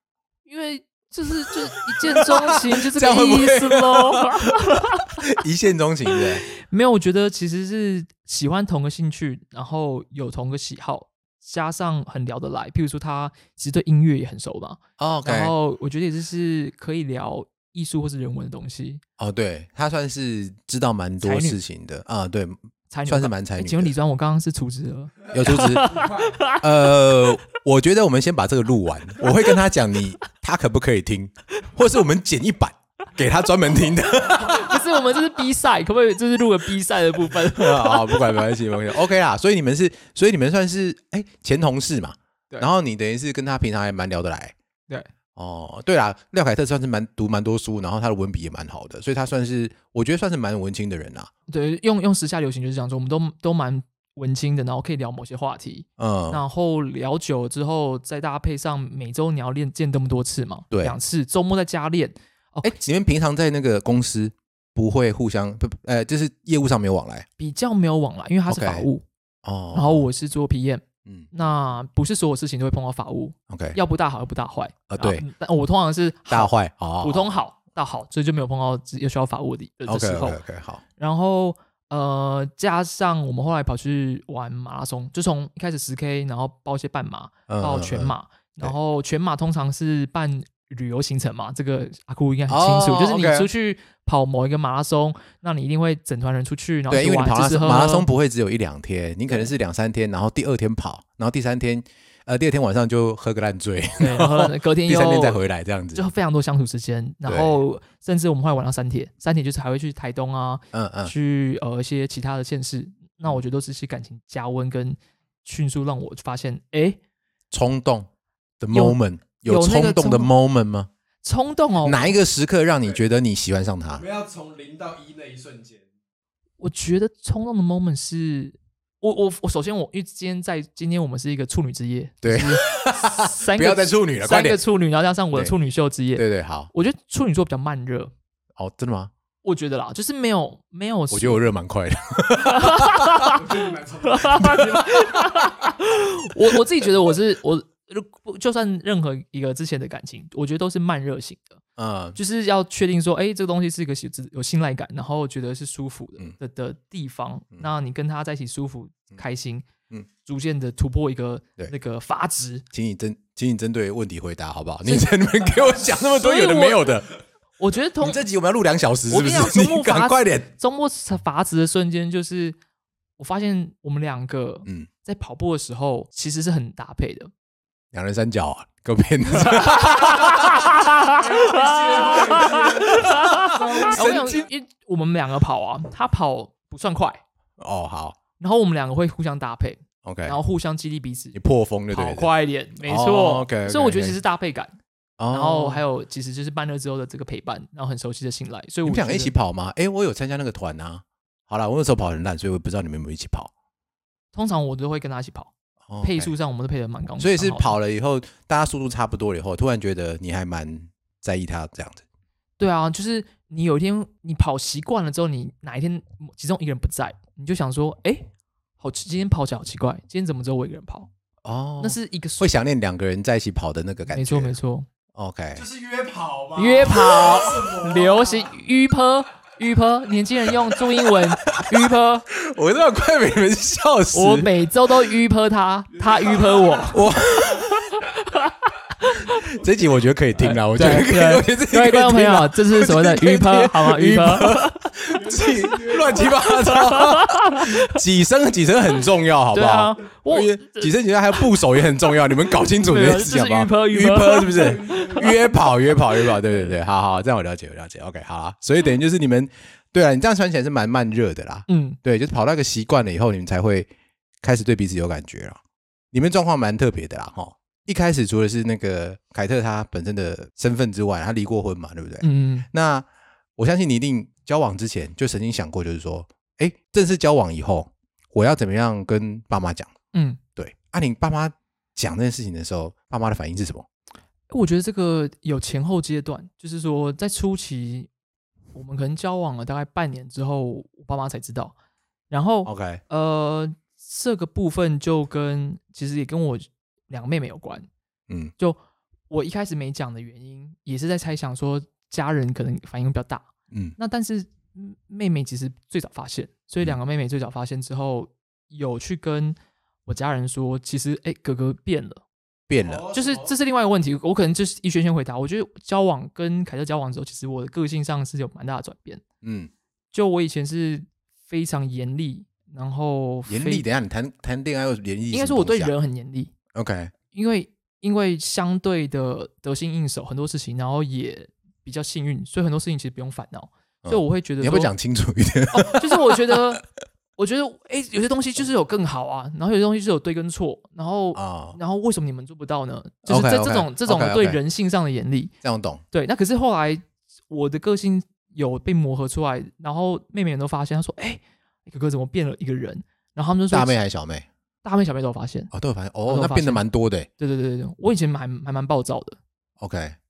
因为就是就一见钟情，就这这样个会不会意思喽。一见钟情的， 没有，我觉得其实是喜欢同个兴趣，然后有同个喜好，加上很聊得来。譬如说他其实对音乐也很熟嘛，哦，OK，然后我觉得也就是可以聊艺术或是人文的东西。哦，对他算是知道蛮多才女事情的啊，对，才女算是吧蛮才哎女请问的李专，我刚刚是出职了？ 有出资。快呃，我觉得我们先把这个录完，我会跟他讲你他可不可以听，或是我们剪一版给他专门听的。不是，我们这是 B 赛，可不可以就是录个 B 赛的部 分？ 啊，不管没关系，没关系，OK 啦。所以你们是，所以你们算是哎、前同事嘛，对然后你等于是跟他平常还蛮聊得来。对，哦，对啦，廖凯特算是蛮读蛮多书，然后他的文笔也蛮好的，所以他算是我觉得算是蛮文青的人啊啦。对，用用时下流行就是这样说，我们都都蛮文青的，然后可以聊某些话题，嗯，然后聊久了之后，再搭配上每周你要练见这么多次嘛，对两次，周末再加练。哎、你们平常在那个公司不会互相不呃，就是业务上没有往来比较没有往来，因为他是 OK 法务哦。然后我是做 PM，嗯那不是所有事情都会碰到法务， ，OK 要不大好，要不大坏啊对，然后但我通常是大好坏哦，普通好到好，所以就没有碰到只有需要法务的的 OK 时候。 OK OK 好然后呃，加上我们后来跑去玩马拉松，就从一开始十 K，然后包一些半马，嗯到嗯全嗯马，对然后全马通常是办旅游行程嘛，这个阿酷应该很哦清楚，就是你 OK 出去跑某一个马拉松，那你一定会整团人出去，然后对，因去为你玩跑吃马吃拉喝松喝马拉松不会只有一两天，你可能是两三天，然后第二天跑，然后第三天，呃，第二天晚上就喝个烂醉，对，然后隔 第天又三天再回来这样子就。非常多相处时间，然对后甚至我们会玩到三铁，三铁就是还会去台东啊，嗯嗯，去呃一些其他的县市，那我觉得都是一些感情加温跟迅速让我发现，哎，冲动的有 moment 有有那冲个动的冲动 moment 吗？冲动哦，哪一个时刻让你觉得你喜欢上我他？们要从零到一那一瞬间，我觉得冲动的 moment 是我我我首先我因为今天在今天我们是一个处女之夜，对 就是三不个要再处女了，快三个点。处女，然后加上我的对处女秀之夜，对对，好，我觉得处女座比较慢热，哦，真的吗？我觉得啦，就是没有没有，我我觉得我热蛮快的， 我觉得你蛮聪明的我我自己觉得我是我，如不就算任何一个之前的感情，我觉得都是慢热型的，嗯，就是要确定说，哎、这个东西是一个有信赖感，然后觉得是舒服的、嗯的的地方，嗯那你跟他在一起舒服、开心，嗯逐渐的突破一个对那个阀值。请你针，请你针对问题回答好不好？你在那边给我讲那么多所以有的我没有的，我觉得通你这集我们要录两小时是我不跟是？你讲周你末罚赶快 点，中末阀值的瞬间，就是我发现我们两个嗯在跑步的时候其实是很搭配的。两人三角啊，各边 我想，因为我们两个跑啊，他跑不算快，哦，好然后我们两个会互相搭配， ，OK，然后互相激励彼此你，破风就对跑了，快一点，没哦错。 ，OK，OK，所以我觉得 OK 其实是搭配感，哦然后还有其实就是慢热之后的这个陪伴，然后很熟悉的信赖，所以你我们们想一起，跑吗？哎，我有参加那个团啊。好啦，我那时候跑很烂，所以我不知道你们有没有一起跑。通常我都会跟他一起跑，哦配 OK 速上我们都配的蛮高，所以是蛮好的跑了以后，大家速度差不多了以后，突然觉得你还蛮在意他这样子。对啊，就是你有一天你跑习惯了之后，你哪一天其中一个人不在，你就想说，哎，好奇，今天跑起来好奇怪，今天怎么只有我一个人跑？哦那是一个会想念两个人在一起跑的那个感觉。没错没错。错， OK， 就是约跑嘛，约跑什么啊流行 u p e u p e 年轻人用注英文 u p e 我都要快被你们笑死。我每周都 u p e 他，他 u p e 我，这集我觉得可以听啦，我觉得可对以，我觉呃对得，各位观众朋友，这是所谓的 u p e 好吗 u p e 自己乱七八糟， 几声几声很重要，好不对好？啊，我因为几声几声还有部首也很重 要，你们搞清楚这对啊件事情好不好？这是约预跑科是不是？ 约跑约跑约跑，对对对，好好，这样我了解我了解，OK，好啦。所以等于就是你们，对啊，你这样穿起来是蛮慢热的啦，嗯，对，就是跑到一个习惯了以后，你们才会开始对彼此有感觉了。你们状况蛮特别的啦，哈。一开始除了是那个凯特他本身的身份之外，他离过婚嘛，对不对？嗯嗯，那我相信你一定交往之前就曾经想过，就是说，哎，正式交往以后，我要怎么样跟爸妈讲？嗯，对，啊，你爸妈讲这件事情的时候，爸妈的反应是什么？哎我觉得这个有前后阶段，就是说在初期，我们可能交往了大概半年之后，我爸妈才知道。然后 OK，呃，这个部分就跟其实也跟我两个妹妹有关。嗯，就我一开始没讲的原因，也是在猜想说家人可能反应会比较大。嗯，那但是嗯妹妹其实最早发现，所以两个妹妹最早发现之后，有去跟我家人说，其实哎、哥哥变了。变了，就是这是另外一个问题，我可能就是一圈圈回答。我觉得交往跟凯特交往之后，其实我的个性上是有蛮大的转变。嗯，就我以前是非常严厉，然后非严厉。等一下你谈谈恋爱又严厉什么东西啊，应该说我对人很严厉， OK，因为因为相对的得心应手很多事情，然后也比较幸运，所以很多事情其实不用烦恼。嗯所以我会觉得你要说不要讲清楚一点？哦，就是我觉得，我觉得哎、有些东西就是有更好啊，然后有些东西就是有对跟错，然后、啊，然后为什么你们做不到呢？就是 OK，这 OK，这种这种 OK，OK 对人性上的严厉。这样懂对，那可是后来我的个性有被磨合出来，然后妹妹们都发现，她说：“哎、哥哥怎么变了一个人？”然后他们就说：“大妹还是小妹？大妹、小妹都有发现。哦，都有发现都哦那有，发变得现蛮多的欸。”对对对对对，我以前还还蛮暴躁的， OK，